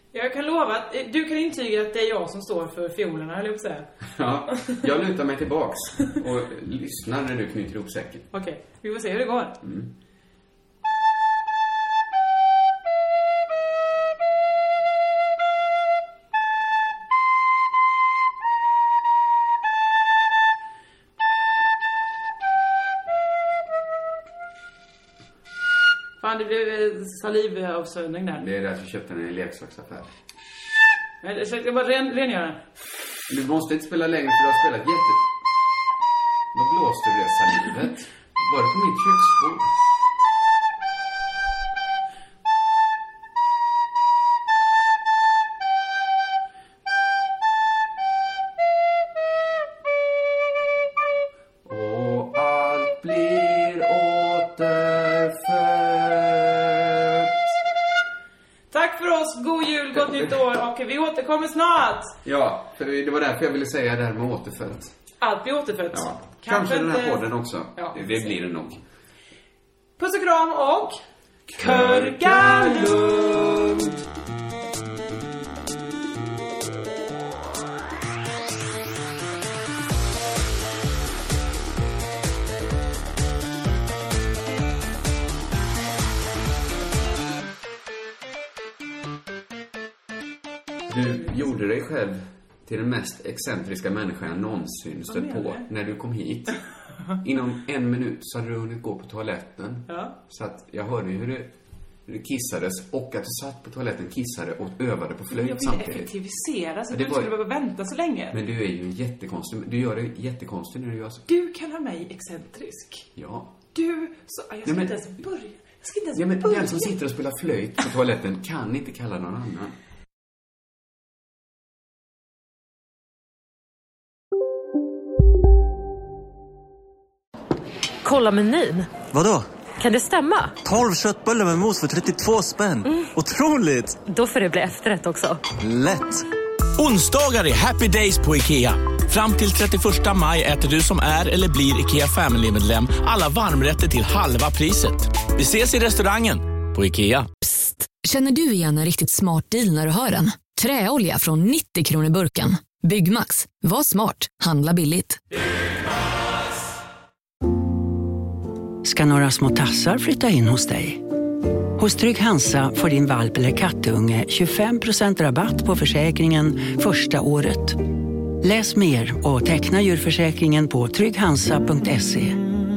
Jag kan lova att eh, du kan intyga att det är jag som står för fiolerna, höll jag på att säga. Ja, jag lutar mig tillbaks och lyssnar när du knyter ihop säcken. Okej, vi får se hur det går. Mm. Fan, det blev eh, salivavsöndring där. Det är därför jag köpte den i en leksaksaffär. Men, så Jag ska bara ren, rengöra den. Du måste inte spela längre för du har spelat jätte... Vad blåste du det salivet? Var det på mitt köksbord? jul, gott nytt år och vi återkommer snart. Ja, för det det var därför jag ville säga det här med återfött. Allt blir återfött. Ja. Kanske, den här inte- podden också. Ja, det blir det nog. Puss och kram och körka lugnt. Du gjorde dig själv till den mest excentriska människan jag någonsin stött på när du kom hit. Inom en minut så hade du hunnit gå på toaletten. Ja. Så att jag hörde ju hur du- hur du kissades och att du satt på toaletten, kissade och övade på Jag flöjt ville samtidigt. effektivisera så Ja, att det du var- inte skulle behöva vänta så länge. Men du är ju en jättekonstig, du gör dig jättekonstig när du gör så. Du kallar mig excentrisk. Ja. Du, så, jag ska Nej, men- inte ens börja. Jag ska inte ens Ja men börja. den som sitter och spelar flöjt på toaletten kan inte kalla någon annan. Kolla menyn. Vadå? Kan det stämma? 12 köttbullar med mos för 32 spänn. Otroligt! Då får det bli efterrätt också. Lätt! Onsdagar är happy days på IKEA. Fram till 31 maj äter du som är eller blir IKEA Family-medlem alla varmrätter till halva priset. Vi ses i restaurangen på IKEA. Känner du igen en riktigt smart deal när du hör den? Träolja från 90 kronor i burken. Byggmax. Var smart. Handla billigt. ska några små tassar flytta in hos dig. Hos Trygg Hansa får din valp eller kattunge 25% rabatt på försäkringen första året. Läs mer och teckna djurförsäkringen på trygghansa.se.